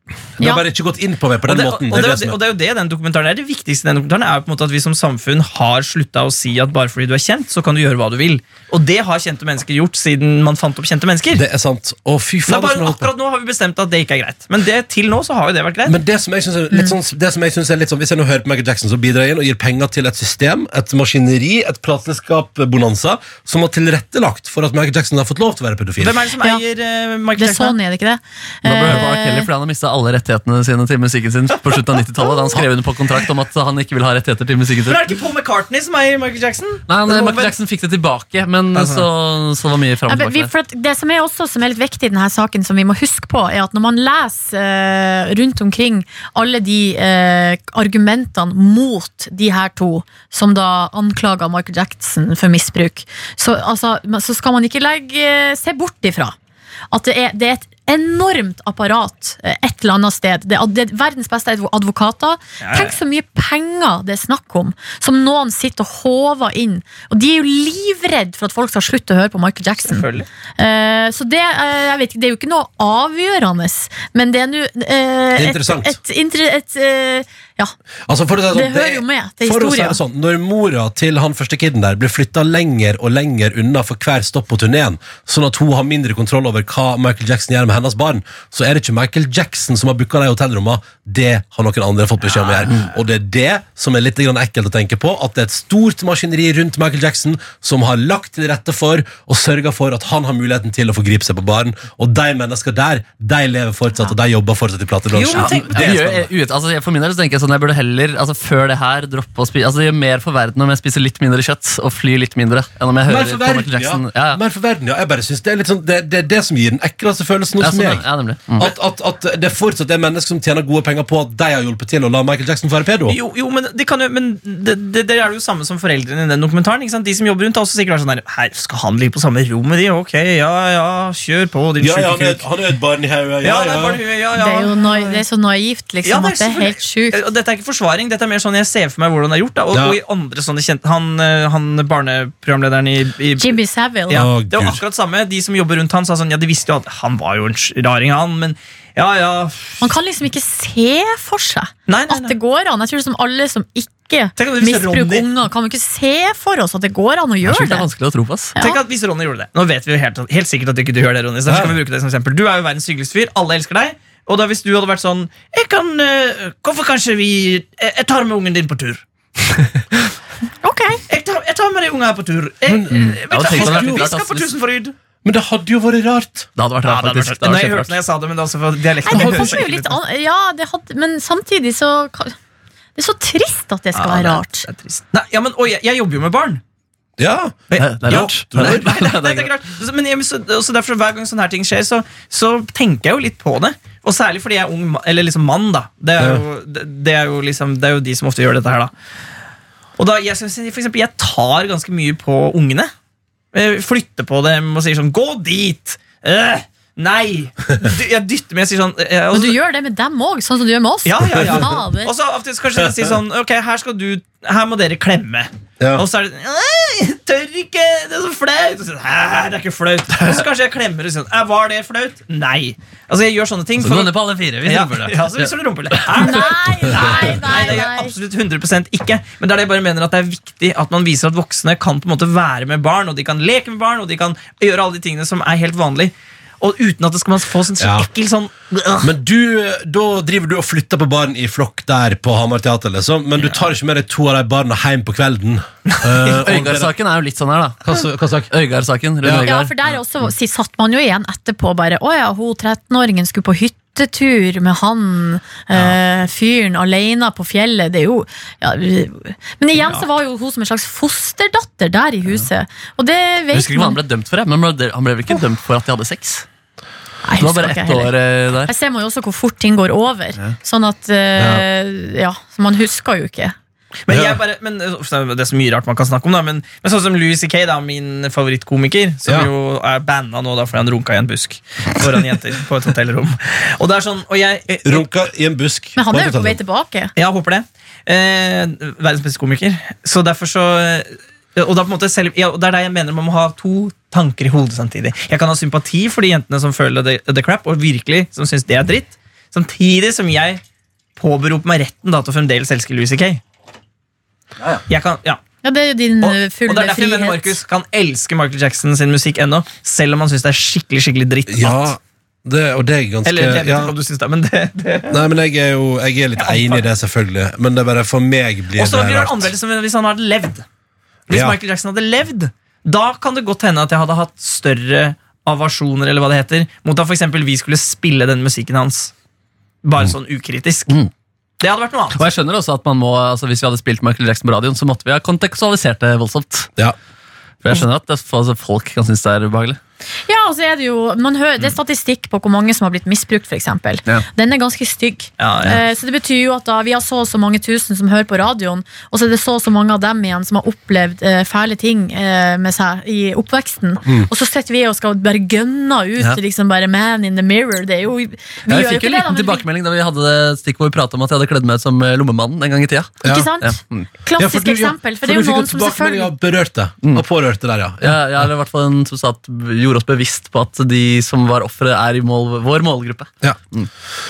Det ja. har bare ikke gått inn på meg på den og måten. det, Det er Og, det, og, det det, som og er. det er jo det den dokumentaren er. Det viktigste i den dokumentaren er jo på en måte at vi som samfunn har slutta å si at bare fordi du er kjent, så kan du gjøre hva du vil. Og det har kjente mennesker gjort siden man fant opp kjente mennesker. Det er sant. Å, fy det faen. er bare, som jeg holdt på. akkurat nå har vi bestemt at det ikke er greit. Men det, til nå så har jo det vært greit. Men det som jeg synes er litt Mm. sånn, det som jeg synes er litt sånn Hvis jeg nå hører på Michael Jackson, så bidrar jeg inn og gir penger til et system, et maskineri, et plateselskap-bonanza, som har tilrettelagt for at Michael Jackson har fått lov til å være pedofil. Hvem er det som Ja. eier eh, Det Michael er Jackson? Sony, er det ikke det? Nå bør jeg høre på R. Eh, Kelly, fordi han har mistet alle rettighetene sine til musikken sin på slutten av 90-tallet. Da han skrev under på kontrakt om at han ikke vil ha rettigheter til musikken Men sin. er det ikke Paul McCartney som er i Michael Jackson? Nei, Det nei, er Michael omvendt. Jackson fikk det tilbake, men Det er så, så var mye fram Ja, og men vi, tilbake. der. for at det som er også som er litt viktig i denne saken, som vi må huske på, er at når man leser eh, rundt omkring alle de eh, argumentene mot de her to, som da anklager Michael Jackson for misbruk, så, altså, men så skal man ikke legge, eh, se bort ifra at det er, det er et enormt apparat eh, et eller annet sted. Det er, det er verdens beste advo- advokater. ja. Tenk så mye penger det er snakk om, som noen sitter og håver inn. Og de er jo livredd for at folk skal slutte å høre på Michael Jackson. Selvfølgelig. Eh, så det, eh, jeg vet ikke, det er jo ikke noe avgjørende, men det er nå eh, Det er et, interessant. et, inter- et, eh, Ja, Altså for å si det, det sånn, hører jo med til For å si historien. det sånn, Når mora til han første kiden der blir flytta lenger og lenger unna for hver stopp på turneen, sånn at hun har mindre kontroll over hva Michael Jackson gjør med hennes barn, så er det ikke Michael Jackson som har booka de hotellrommene. Det har noen andre fått beskjed om å gjøre. Og det er det som er litt grann ekkelt å tenke på, at det er et stort maskineri rundt Michael Jackson som har lagt til rette for og sørga for at han har muligheten til å få gripe seg på barn. Og de menneskene der, de lever fortsatt, og de jobber fortsatt i platebransjen. Jo, men tenk- Det er Jeg spennende. gjør- jeg- ut- altså, jeg- for min del så tenker jeg sånn Jeg burde heller, altså før det her, droppe å spise Altså Det gjør mer for verden om jeg spiser litt mindre kjøtt og flyr litt mindre. Enn om jeg hører Mer for på Michael verden, Jackson. ja. Ja, ja. Mer for verden, ja. Jeg bare synes Det er litt sånn, det, det er det som gir den ekleste følelsen Ja, hos sånn, meg. ja, nemlig. Mm. At, at, at det fortsatt er mennesker som tjener gode penger på at de har hjulpet til å la Michael Jackson få være pedo. Jo, jo, men, det, kan jo, men det, det, det er jo samme som foreldrene i den dokumentaren. Ikke sant? De som jobber rundt, har også sikkert vært sånn der Her, skal han ligge på samme rom med de? Ok, ja, ja, kjør på, din Ja, ja, han sjuke er, kuk. han er et barn i hodet. Ja, Ja, det er ja. bare hun, ja, ja. Det er jo noi, det er så naivt, liksom, Ja, det er at det er helt sjukt. Og Dette er ikke forsvaring, dette er mer sånn jeg ser for meg hvordan det er gjort. Da. Og, Ja. og i andre sånne kjente Han, eh, han barneprogramlederen i, i Jimmy Savile. ja, Å, Det var Gud. akkurat samme. De som jobber rundt han, sa sånn Ja, de visste jo at han var jo en sj- raring, han, men ja, ja. Man kan liksom ikke se for seg Nei, nei, at nei. det går an. Jeg tror som alle som ikke Tenk om det viser misbruker Ronny. unger, kan jo ikke se for oss at det går an å Jeg synes gjøre det det. er vanskelig å tro på. ass Ja. Tenk at Hvis Ronny gjorde det Nå vet vi jo helt, helt sikkert at du ikke du gjør det, Ronny. Så derfor skal vi bruke deg som eksempel Du er jo verdens hyggeligste fyr. Alle elsker deg. Og da hvis du hadde vært sånn jeg kan, eh, Hvorfor kanskje vi Jeg, jeg tar med ungen din på tur. Ok, Jeg tar, jeg tar med de unga her på tur. Jeg, jeg, mm. Ja, tenk om det hadde vært vi litt skal rart, på ass. Tusenfryd. Men det hadde jo vært rart. Det hadde vært rart, Ja, det hadde vært faktisk. rart. Nei, Det hadde vært jeg hørte når kjemperart. jeg sa det, men det er også for dialekten. Nei, det Det høres kommer jo skikkelig litt ut. an Ja, det hadde, men samtidig så kan- Det er så trist at det skal Ja, være det er- rart. det er trist. Nei, ja, men, og jeg, jeg jobber jo med barn. Ja. Nei, Det er rart. Ja, Nei, Nei, nei, det nei, er det rart. er klart. Så- Men jeg, så, også derfor Hver gang sånne her ting skjer, så, så tenker jeg jo litt på det. Og særlig fordi jeg er ung ma- Eller liksom mann, da. Det er jo, det, det er jo, liksom, det er jo de som ofte gjør dette her, da. Og da, jeg, skal si, for eksempel, jeg tar ganske mye på ungene. Eh, Flytter på dem og sier sånn 'Gå dit!' Øh, nei! Dy- Jeg dytter med og sier sånn eh, og Men du så- gjør det med dem òg, sånn som du gjør med oss. Ja, ja, ja. Altså, Fader. Og så av og til kanskje jeg sier sånn Ok, her skal du Her må dere klemme Ja. Og så er det «Nei, Jeg tør ikke Det er så flaut Og så, Hæ, det er ikke flaut Og så kanskje jeg klemmer og sier «Æ, Var det flaut? Nei Altså jeg gjør sånne ting Så for- du lander på alle fire. Vi ja, tror det. ja, så viser du rumpehullet. Nei, nei, Nei, nei. det gjør jeg nei. absolutt 100 ikke. Men det er det jeg bare mener at det er viktig at man viser at voksne kan på en måte være med barn, og de kan leke med barn, og de kan gjøre alle de tingene som er helt vanlig. Og uten at det skal man få sånn Ja. så ekkel sånn Men du, da driver du og flytter på barn i flokk der på Hamar teater, liksom. Men du tar ikke med deg to av de barna hjem på kvelden. Eh, og- Øygard-saken er jo litt sånn her, da. Hva sa- hva sak? Øygard-saken. Rune Ja. Ja, Øygard. for der også si- satt man jo igjen etterpå bare Å ja, hun 13-åringen skulle på hyttetur med han eh, fyren alene på fjellet. Det er jo ja, vi- Men igjen så var jo hun som en slags fosterdatter der i huset. Og det Jeg vet husker ikke hva han man. ble dømt for, jeg, men han ble- han ble vel ikke dømt for at de hadde sex? Nei, jeg Det var husker bare ikke ett heller. år eh, der. Her ser man jo også hvor fort ting går over. Sånn at eh, ja. så man husker jo ikke. Men Ja. jeg bare, men uh, Det er så mye rart man kan snakke om, da, men, men sånn som Louis C.K., da, min favorittkomiker, som Ja. jo er banna nå da fordi han runka i en busk foran jenter på et hotellrom. Og det er sånn, og jeg, eh, Runka i en busk. Men han på er jo på vei hotellet. tilbake. jeg håper det. Eh, verdens beste komiker. Så derfor så eh, og da på en måte selv, ja, og Det er der jeg mener man må ha to tanker i hodet samtidig. Jeg kan ha sympati for de jentene som føler the, the crap, og virkelig som syns det er dritt, samtidig som jeg påberoper meg retten da til å fremdeles elske Louis C.K. Jeg kan, ja. Ja, det er jo din Og, eh, og fulle det er derfor jeg mener frihet. Markus kan elske Michael Jackson sin musikk ennå, selv om han syns det er skikkelig skikkelig dritt. Ja, det, og det er ganske Eller jeg vet ja. ikke hva du syns det er, men det, det. Nei, men jeg er jo jeg er litt enig i det, selvfølgelig. Men det er bare for meg blir Og så det blir det rart. annerledes som hvis han hadde levd. Hvis Ja. Michael Jackson hadde levd, da kan det godt hende at jeg hadde hatt større avasjoner eller hva det heter, mot at for eksempel vi skulle spille den musikken hans. Mm. Bare sånn ukritisk. Det hadde vært noe annet. Og jeg skjønner også at man må, altså Hvis vi hadde spilt Michael Jackson på radioen, så måtte vi ha kontekstualisert det voldsomt. Ja. For jeg skjønner at det, altså, folk kan synes det er ubehagelig. Ja, og så er det jo man hører, Det er statistikk på hvor mange som har blitt misbrukt, f.eks. Ja. Den er ganske stygg. Ja, ja. Eh, Så det betyr jo at da vi har så og så mange tusen som hører på radioen, og så er det så og så mange av dem igjen som har opplevd eh, fæle ting eh, med seg i oppveksten. Og så sitter vi og skal bare gønne ut Ja. liksom bare Man in the mirror. Det er jo, vi Jeg gjør jo fikk ikke det, da, jo en liten men vi- tilbakemelding da vi hadde det stikk hvor vi pratet om at jeg hadde kledd meg ut som eh, Lommemannen en gang i tida. Ja. Ikke sant? Ja. Mm. Klassisk for du- ja, eksempel. For det er du jo fikk noen som tilbakemelding selvfølgelig av berørte. Mm. Av pårørte der, ja. Ja, ja, eller i hvert fall en som sa at gjorde oss bevisst på at de som var ofre, er i mål, vår målgruppe. ja. Mm.